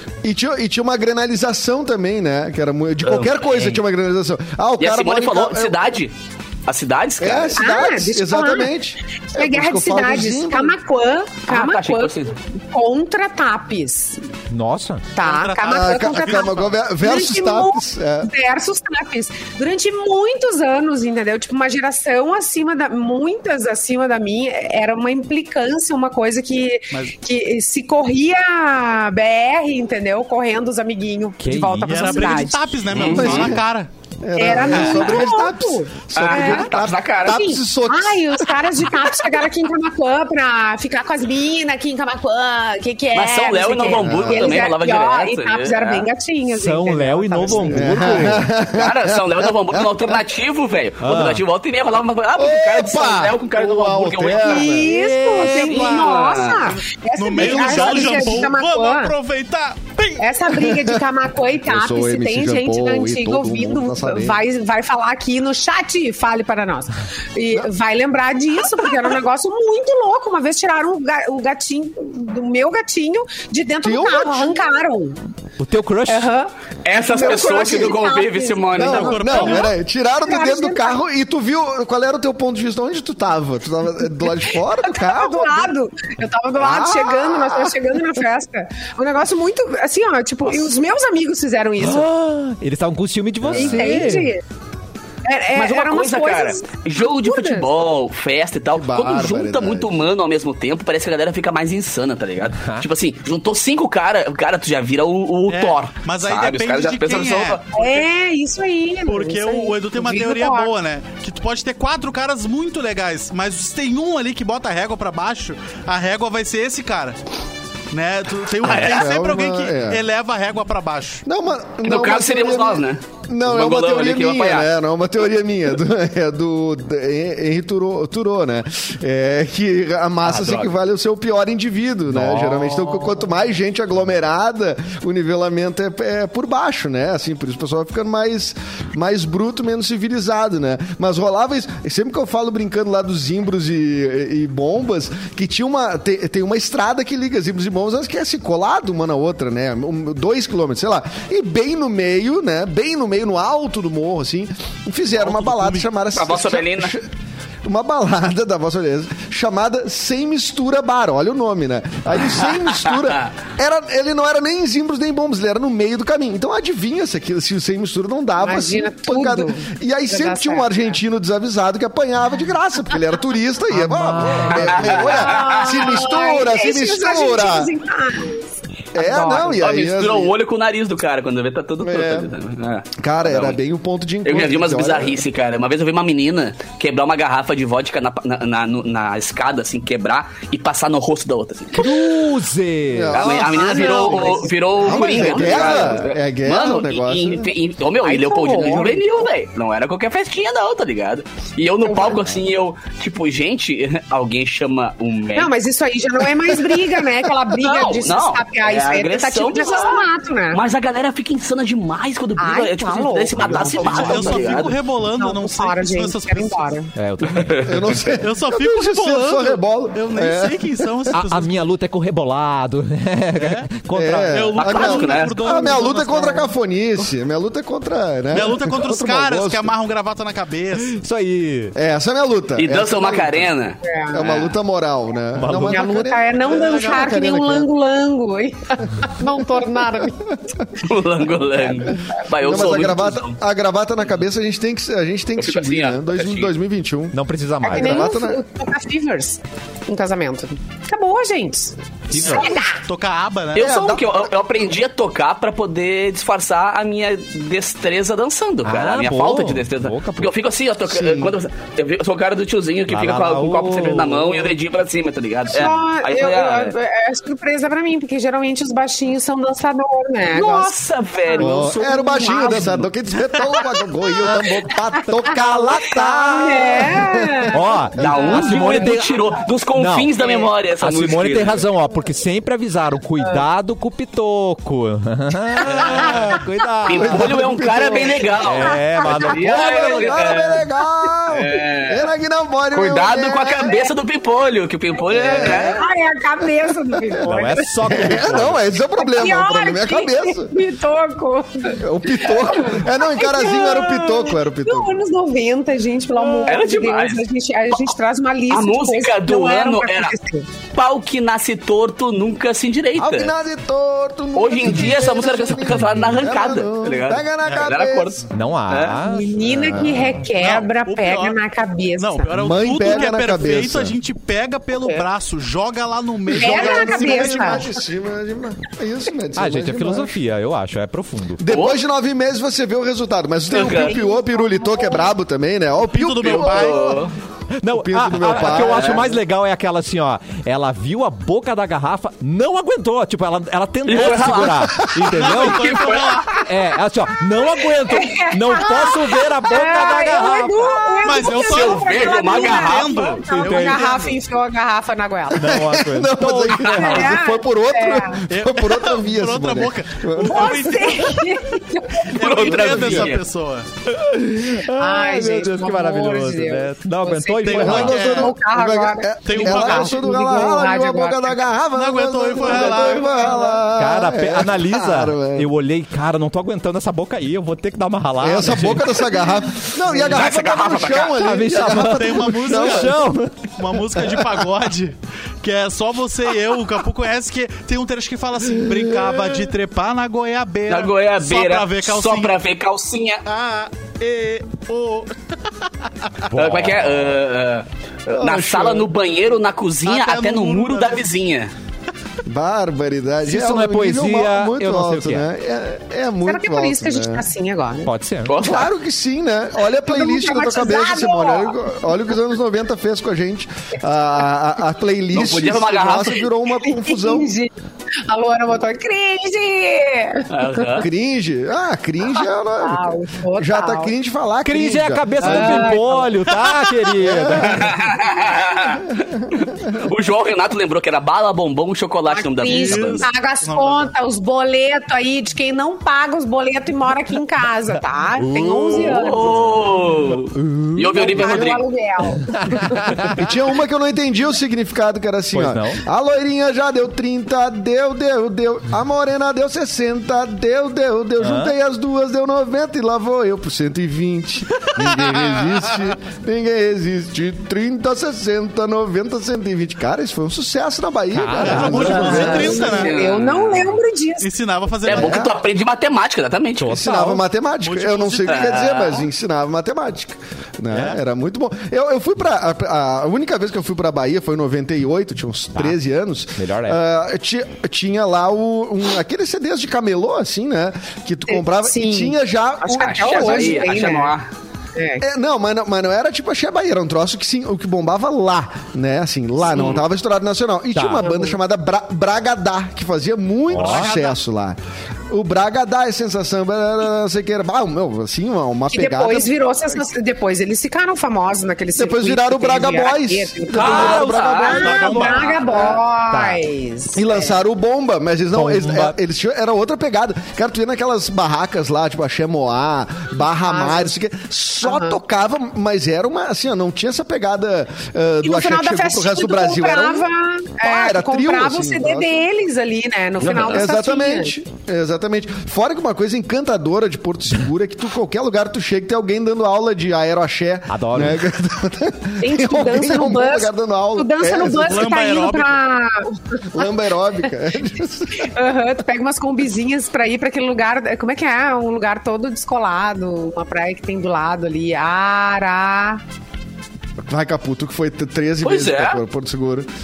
e, tinha, e tinha uma granalização também, né? Que era mu- de qualquer Também. coisa tinha uma granalização. Ah, o E a cara Simone mora em falou, ca- cidade. Ah, As cidades, É, cara. é cidades, Ah, deixa eu falar. exatamente. É, guerra por isso de que eu falo dos cidades. ímãs. Camacuã, Ah, tá, achei que Camacuã fosse- contra Tapes, Nossa. tá? Contra Tapes. Ah, Camacuã Ca- contra Camacuã Tapes. ve- versus Durante mu- Tapes, é. Versus Tapes. Durante muitos anos, entendeu? Tipo, uma geração acima da... Muitas acima da minha. Era uma implicância, uma coisa que, Mas- que se corria BR, entendeu? Correndo os amiguinhos Que de volta isso. E pra era sua briga de cidade. tapes, né, Uhum. meu? Só na cara. Era é, muito sobre louco. tapes. Sobre Ah, ah, é? Tapes na cara. Tapes e soques. Ai, os caras de TAP chegaram aqui em Camacuã pra ficar com as minas aqui em Camacuã. O que, que é? Mas São Léo e sei o quê. Novo Hamburgo Eles também eram- rolava e, ó, direto, E TAPs né? eram bem É. gatinhos. São entendeu? Léo e Tava Novo assim. Hamburgo. Cara, São Léo tava no um alternativo, velho. O alternativo volta e meia rolava uma coisa. Ah, mas o cara de São Ah. Opa! Léo com o cara do O Hamburgo. eu- Alterna. Isso, tem... Eba! nossa! Essa No meio briga- do essa Jolly briga de Jambon. Vamos Camacuã, aproveitar. Pim! essa briga de Camacuã e TAP, sou o se MC tem Jean gente Paul da e antiga todo mundo ouvindo, tá sabendo. vai, vai falar aqui no chat, fale para nós. E vai lembrar disso, porque era um negócio muito louco. Uma vez tiraram o ga- o gatinho, do meu gatinho, de dentro Teu do carro, um gatinho? arrancaram. O teu crush? Aham. Essas Meu pessoas que coração. tá não convivem, Simone. Não, não, corpão. peraí. Tiraram tá do Tiraram dentro do dentro. carro e tu viu qual era o teu ponto de vista? Onde tu tava? Tu tava eh, do lado de fora do tava carro? do lado. Eu tava do lado, Ah! chegando, nós tava chegando na festa. Um negócio muito, assim, ó, tipo, e os meus amigos fizeram isso. Ah, eles estavam com ciúme de você. Entende? É, é, Mas uma eram umas coisa, cara, coisas jogo de absurdas. futebol, festa e tal, quando junta barbaridade. muito humano ao mesmo tempo, parece que a galera fica mais insana, tá ligado? Tipo assim, juntou cinco caras, cara, tu já vira o, o É, Thor. mas aí sabe? depende Os caras já de pensam quem só- é. É, isso aí. É Porque isso aí. o Edu tem uma Vivo teoria forte. boa, né? Que tu pode ter quatro caras muito legais, mas se tem um ali que bota a régua pra baixo, a régua vai ser esse cara. Né? Tu, tem, um- tem sempre Ah, uma- alguém que é. eleva a régua pra baixo. Não, mas, No caso, seríamos nós, né? Não, é uma mangolão ali teoria que iam minha, apanhar. né? Não é uma teoria minha. do- é do da- Hen- Henri Turou, Turou, né? É que a massa Ah, se equivale ao seu pior indivíduo, né? Geralmente, então, qu- quanto mais gente aglomerada, o nivelamento é, é por baixo, né? Assim, por isso o pessoal vai ficando mais, mais bruto, menos civilizado, né? Mas rolava isso. Sempre que eu falo brincando lá dos zimbros e, e- e bombas, que tinha uma... Tem, tem uma estrada que liga zimbros e bombas, elas que é assim, colado uma na outra, né? Um- dois quilômetros, sei lá. E bem no meio, né? Bem no meio, no alto do morro, assim, fizeram uma balada chamada... Na Vossa Belina. Uma balada da Vossa Beleza chamada Sem Mistura Bar. Olha o nome, né? Aí o Sem Mistura... Era, ele não era nem em Zimbros nem Bombas, ele era no meio do caminho. Então adivinha se, aquilo, se o Sem Mistura não dava, Imagina assim, pancada. tudo. E aí Ia sempre dar tinha um certo, argentino desavisado que apanhava de graça, porque ele era turista e ia... "Ó, é, é, olha, Assim se mistura, Ai, se deixa os mistura! argentinos em paz. É, Adoro. não, e Só aí... Ah, mistura assim, o olho com o nariz do cara, quando vê tá todo torto. É. ali, né? É. Cara, Não, era bem o ponto de encontro. então, Eu já vi umas Olha, bizarrices, cara. Uma vez eu vi uma menina quebrar uma garrafa de vodka na, na, na- no- na escada, assim, quebrar e passar no rosto da outra. assim. Cruze! Não. A, me- a menina Ah, virou, não, o- mas- virou o Não, mas Coringa. é guerra, cara. é guerra Mano, o negócio, E, né? e, e- ô, meu, Ai, e Leopoldina que horror. juvenil, velho. Não era qualquer festinha, não, tá ligado? E eu no palco, assim, eu, tipo, gente, alguém chama um médico. Não, mas isso aí já não é mais briga, né? Aquela briga Não, de se não. escapear. É isso aí é agressão tentativa de bizarra. assassinato, né? Mas a galera fica insana demais quando briga. Ai, é tipo, tá se louco. quiser se matar, se Eu mata, Eu tá só fico ligado? rebolando, eu não sei para, quem são gente, essas quero ir pessoas. embora. É, eu também. Eu não sei. Eu só não fico sei se eu só rebolo. rebolando. Eu nem É. sei quem são essas A, a pessoas. minha luta é com o rebolado. né? Contra. É. Eu luto A por minha- por dois Ah, minha minutos luta é nas contra a costas. cafonice. Minha luta é contra. Né? Minha luta é contra os o mau caras gosto. que amarram gravata na cabeça. Isso aí. É, essa é a minha luta. E Essa dança é a o minha luta. Macarena. É uma luta moral, né? Não, mas Minha luta Macarena- é não dançar que nem um Macarena, lango-lango. hein? É não tornar. O Lango Lango. É. Vai, Ah, eu Não, mas sou a muito gravata, cuzão. a gravata na cabeça a gente tem que, a gente tem que Eu fico seguir, assim, ó, né? Dois- certinho. 2021. Não precisa É que mais. né? nem gravata o na- né? o Toca Fevers em casamento. Acabou, gente. Tocar aba, né? Eu É, sou dá- um que eu, eu aprendi a tocar pra poder disfarçar a minha destreza dançando, cara. Ah, a minha boa. falta de destreza. Boa, capô. Porque eu fico assim, eu, toco, quando eu, eu fico- eu sou o cara do tiozinho que Lá, fica lá, com, a- lá, com o copo ô. de cerveja na mão e o dedinho pra cima, tá ligado? É. Só, Aí eu- foi a- eu- é surpresa pra mim, porque geralmente os baixinhos são dançador, né? Nossa, velho. eu Ó, sou Era o baixinho um dançador que despetou o bagulho e o tambor pra tocar Gosto- lata. É. Ó, Da a onde Simone Simone tem- tirou? Dos confins da memória essa A música. Simone tem razão, ó, porque sempre avisaram, cuidado com o pitoco. Ah, cuidado. Pimpolho é um cara bem legal. É, mas não Aí, Olha, aí, cara, é. bem legal. Era que não pode. Cuidado meu com a bem. cabeça do Pimpolho, que o Pimpolho é... né? Ai, a cabeça do Fevers. Não é só com o É, pitoco. não, esse é o problema. O Pior problema é a que cabeça. Me toco. É O pitoco. É, não, encarazinho era o pitoco, era Não, o pitoco. anos 90, gente, pelo amor Era de demais. Deus. A gente, a gente traz uma lista A de coisas música que do não eram ano pra era acontecer. Pau que nasce torto nunca se endireita. Alvinado torto. Hoje em dia, essa música era cancelada na arrancada, tá ligado? Pega na A galera cabeça. corta. Não há. É. Menina que requebra, Não, o pega pior- na cabeça. Não, pior é o Mãe tudo pega que é na perfeito, cabeça. a gente pega pelo braço, joga lá no meio. Pega joga na lá no meio. É cabeça. demais de cima, é demais. É isso, né? De Ah, cima, gente, é demais. filosofia, eu acho, é profundo. Depois de nove meses você vê o resultado. Mas tem o Aham. Uhum. Piu Piu, Pirulitô, que é brabo também, né? Ó, o Piu Pinto do meu Piu. pai. Então, Não, pinto a, do meu a- a pai, que eu é. acho mais legal é aquela assim, ó. Ela viu a boca da garrafa, não aguentou. Tipo, ela, ela tentou E foi ralar. segurar. Entendeu? Então, foi lá. É, assim, ó, não aguento. Não posso ver a boca da Ai, o Edu, garrafa. o Edu Mas eu começou sou- com eu aquela vejo uma menina. garrafa. Não, Entendo. uma garrafa enfiou a garrafa na goela. Não aguento. Não, mas é que- errado. foi por outro. É. Foi por outra via, Por outra Simone. boca. Eu entendo, Por eu outra entendo essa via. pessoa. Ai, Ai, meu gente, Deus, que pelo amor maravilhoso, de Deus. né? Não aguentou Vocês e foi têm Ela lá. razão. gostou do- É. é O carro do- agora. É Tem um Ela carro. gostou do Ligou o rala, viu a rádio boca agora. da garrafa. Não aguentou e foi ralar. e foi ralar. Cara, pe- É, analisa. claro, velho. eu olhei, cara, não tô aguentando essa boca aí, eu vou ter que dar uma ralada. É essa boca dessa garrafa. Não, e a garrafa essa tava no garrafa pra chão Ah, ali. vem E a chamando. garrafa Tem uma música. no chão. uma música de pagode que é só você e eu, o Capu conhece, que tem um trecho que fala assim: brincava de trepar na goiabeira. Na goiabeira, Só pra ver calcinha. só pra ver calcinha. Ah, e, o. Ah, Como é que é? Ah, ah, ah, na Ah, sala, show. no banheiro, na cozinha, até, no, muro da, vi- vizinha. Barbaridade. Se isso não é um nível poesia, muito eu não sei o alto, que é. Né? É, é muito Será que é por isso que a alto, gente né? tá assim agora? Pode ser. Gosto. Claro que sim, né? Olha a playlist mundo na tua cabeça, traumatizado! Simone. Olha, o- olha o que os anos 90 fez com a gente. A, a- a playlist Não podia tomar garrafa. nossa virou uma confusão. Cringe. A Luana botou cringe! Aham. Cringe. Ah, cringe é. Total. Já tá cringe de falar cringe. Cris é a já. cabeça do pimpolho, tá, querida? O João Renato lembrou que era bala, bombom, chocolate o nome da Isso, música. paga as contas, os boletos aí de quem não paga os boletos e mora aqui em casa, tá? Tem 11 anos. Oh! E ouviu o Olivia Paga o Rodrigo. aluguel. E tinha uma que eu não entendi o significado, que era assim, Pois ó. não. A loirinha já deu 30, deu, deu, deu. A morena deu 60, deu, deu, deu. Juntei as duas, deu 90 e lá vou eu pro 120. ninguém resiste, ninguém resiste. 30, 60, 90, 120. Cara, isso foi um sucesso na Bahia, cara. Era bom É, de fazer 30, né? Eu não lembro disso. Ensinava a fazer. É bom que tu aprende matemática, exatamente. Ensinava matemática. Eu não sei o que quer dizer, mas ensinava matemática. Né? Era muito bom. Eu, eu fui pra. A, a única vez que eu fui pra Bahia foi em 98, tinha uns 13 anos. Melhor Ah, ti- tinha lá o, um, aqueles CDs de camelô, assim, né? Que tu comprava Sim. e tinha já. Acho o- que Acha até hoje aí, tem, acha né? no ar. É. é, não, mas não, mas não era tipo a Bahia, era um troço que sim, o que bombava lá, né? Assim, lá, não tava estourado nacional. E tinha uma banda chamada Bra Bragadá, que fazia muito sucesso lá. O Bragadá é sensação, barará, não sei o que era. Ah, meu, assim, uma, uma Que pegada. depois virou sensação. Depois eles ficaram famosos naquele Depois circuito viraram o que teve Braga a- Boys. Ah, Depois viraram o Braga tá. Boys. Braga Boys. Braga Boys. E lançaram o Bomba, mas eles não. Bomba. Eles, é, eles tinham- era outra pegada. Cara, tu ia naquelas barracas lá, tipo a Chemoá, Ah, Barra Mar, isso aqui, só tocava, mas era uma. Assim, ó, não tinha essa pegada ah, E do no Axé final que da chegou pro festinha resto tu do Brasil. comprava, era um- Ah, é, era tu comprava trio, o assim, CD nossa. deles ali, né? No final da Exatamente, exatamente. Fora que uma coisa encantadora de Porto Seguro é que tu, qualquer lugar tu chega, tem alguém dando aula de aeroaxé. Adoro. Né? Gente, tu Tem alguém dança em no algum bus. lugar dando aula. Tu dança É, no bus que lamba tá indo pra. Lamba aeróbica. Aham, tu pega umas combizinhas pra ir pra aquele lugar. Como é que é? Um lugar todo descolado, uma praia que tem do lado ali. Ara. Vai, Caputo, que foi t- 13 Pois vezes é. pra Porto Seguro.